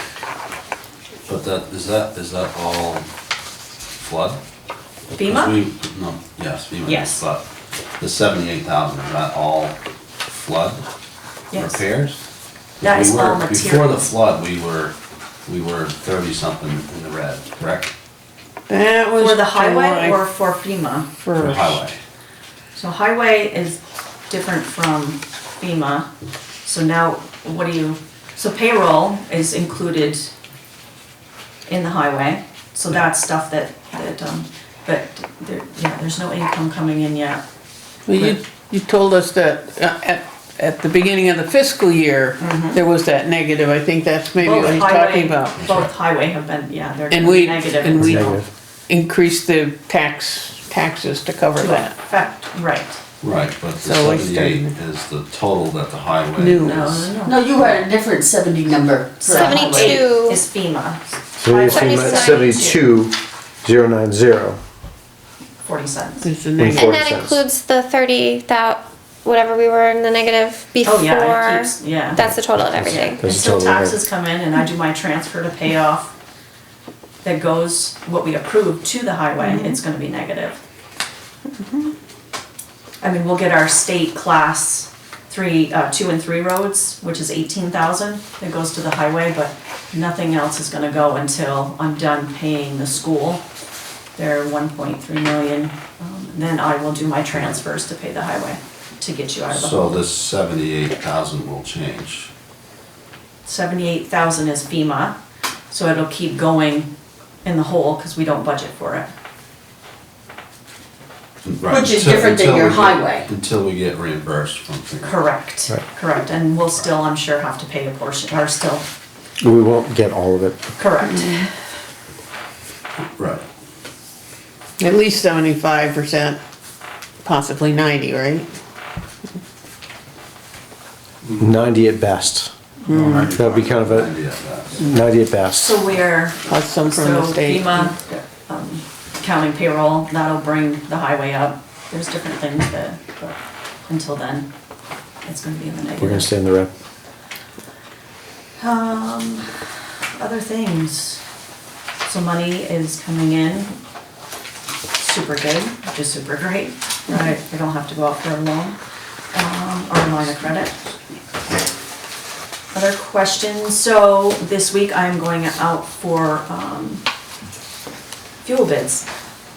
But that, is that, is that all flood? 'Cause FEMA? we- No, yes, FEMA. is Yes. flood. The seventy-eight thousand, is that all flood Yes. repairs? That is We were- all Before the materials. flood, we were, we were thirty-something in the red, correct? That was. For the highway July or for FEMA? For the first. highway. So highway is different from FEMA, so now what do you, so payroll is included in the highway, so that's stuff that, that, um, but there, yeah, there's no income coming in yet. Well, you, you told us that uh, at, at the beginning of the fiscal year, there was that negative. I think that's maybe Both what he's Mm-hmm. highway- talking about. Both highway have been, yeah, they're And we- negative. and we- until- Negative. Increase the tax, taxes to cover To that. affect, right, Right, but the So we started- seventy-eight is the total that the highway New. no, is. no, no. No, you had a different seventy number. for the highway. 72. Is FEMA, So you're seeing that seventy-two, zero nine zero. forty cents. It's a And negative. And Forty that cents. includes the thirty thou, whatever we were in the negative before. Oh, yeah, it keeps, yeah. That's the total of everything. That's Until totally right. taxes come in and I do my transfer to pay off that goes, what we approved to the highway, it's gonna be negative. I mean, we'll get our state class three, uh, two and three roads, which is eighteen thousand, that goes to the highway, but nothing else is gonna go until I'm done paying the school. They're one point three million, um, then I will do my transfers to pay the highway, to get you out of the hole. So this seventy-eight thousand will change. seventy-eight thousand is FEMA, so it'll keep going in the hole, cause we don't budget for it. Right, Which is until- different than until your we get- highway. Until we get reimbursed from. FEMA. Correct, Right. correct, and we'll still, I'm sure, have to pay a portion, or still, We won't get all of it. correct, Right. At least seventy-five percent, possibly ninety, right? Ninety at best. That'd be kind of a- Idea of that. Ninety at best. so we're, Plus some from so the state. FEMA, um, counting payroll, that'll bring the highway up, there's different things that, but until then, it's gonna be in the negative. We're gonna stay in the rep. Um, other things. So money is coming in. Super good, which is super great, right? We don't have to go out for a loan, um, or a line of credit. Other questions? So this week I'm going out for, um, fuel bids.